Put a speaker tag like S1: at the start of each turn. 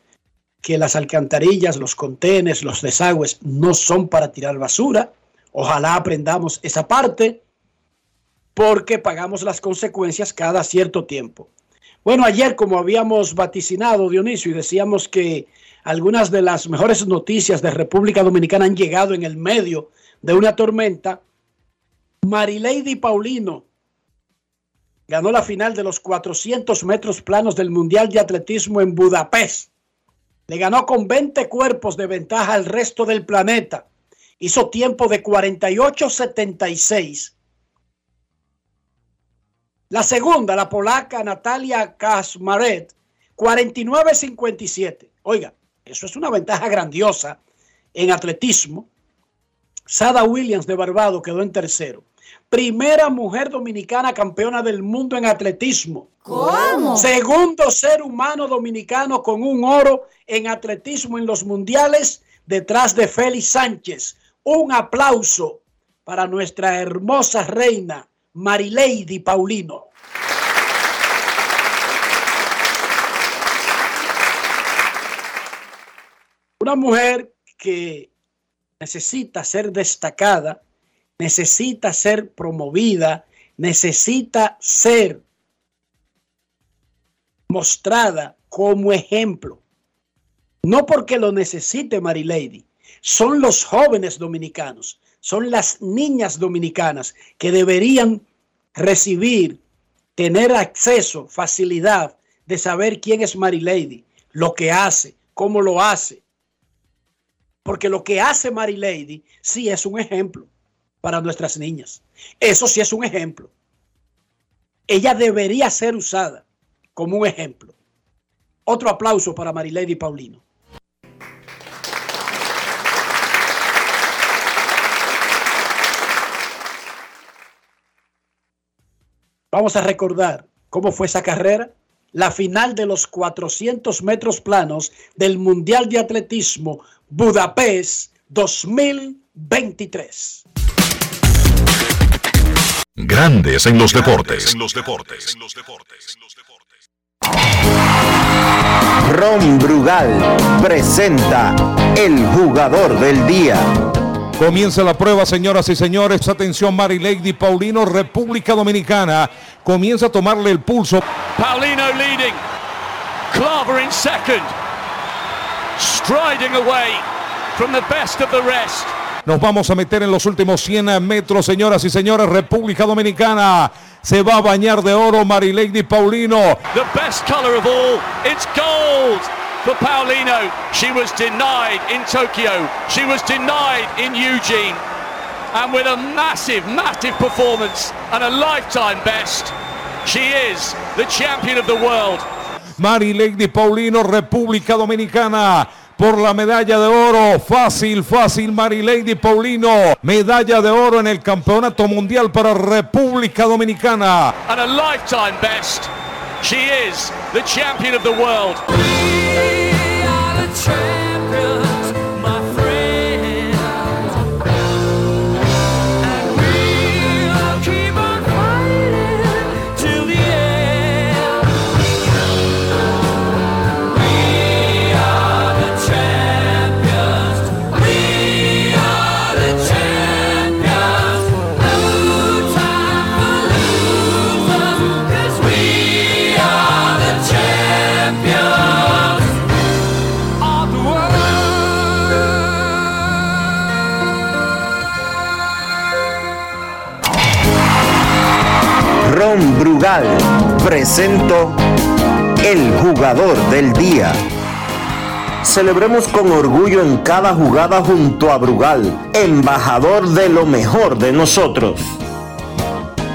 S1: que las alcantarillas, los contenes, los desagües no son para tirar basura. Ojalá aprendamos esa parte porque pagamos las consecuencias cada cierto tiempo. Bueno, ayer como habíamos vaticinado, Dionisio, y decíamos que algunas de las mejores noticias de República Dominicana han llegado en el medio de una tormenta, Marilady Paulino ganó la final de los 400 metros planos del Mundial de Atletismo en Budapest. Le ganó con 20 cuerpos de ventaja al resto del planeta. Hizo tiempo de 48.76 la segunda, la polaca Natalia Kasmaret, 49.57. Oiga, eso es una ventaja grandiosa en atletismo. Sada Williams de Barbado quedó en tercero. Primera mujer dominicana campeona del mundo en atletismo.
S2: ¿Cómo?
S1: Segundo ser humano dominicano con un oro en atletismo en los mundiales detrás de Félix Sánchez. Un aplauso para nuestra hermosa reina Marilady Paulino. Una mujer que necesita ser destacada, necesita ser promovida, necesita ser mostrada como ejemplo. No porque lo necesite Marilady, son los jóvenes dominicanos, son las niñas dominicanas que deberían recibir, tener acceso, facilidad de saber quién es Marilady, lo que hace, cómo lo hace. Porque lo que hace Marilady sí es un ejemplo para nuestras niñas. Eso sí es un ejemplo. Ella debería ser usada como un ejemplo. Otro aplauso para Marilady Paulino. Vamos a recordar cómo fue esa carrera. La final de los 400 metros planos del Mundial de Atletismo Budapest 2023.
S3: Grandes en los deportes. En los deportes.
S4: Ron Brugal presenta el jugador del día.
S5: Comienza la prueba, señoras y señores. Atención, Mary Lady Paulino, República Dominicana. Comienza a tomarle el pulso.
S6: Paulino leading. Claver in second. Striding away from the best of the rest.
S5: Nos vamos a meter en los últimos 100 metros, señoras y señores. República Dominicana se va a bañar de oro Marilady Paulino.
S6: The best color of all. It's gold for Paulino. She was denied in Tokyo. She was denied in Eugene. And with a massive, massive performance and a lifetime best, she is the champion of the world.
S5: Marilady Paulino, República Dominicana. Por la medalla de oro, fácil, fácil, Marilady Paulino, medalla de oro en el Campeonato Mundial para República Dominicana.
S6: And a lifetime best, she is the champion of the world.
S4: Presento el jugador del día. Celebremos con orgullo en cada jugada junto a Brugal, embajador de lo mejor de nosotros.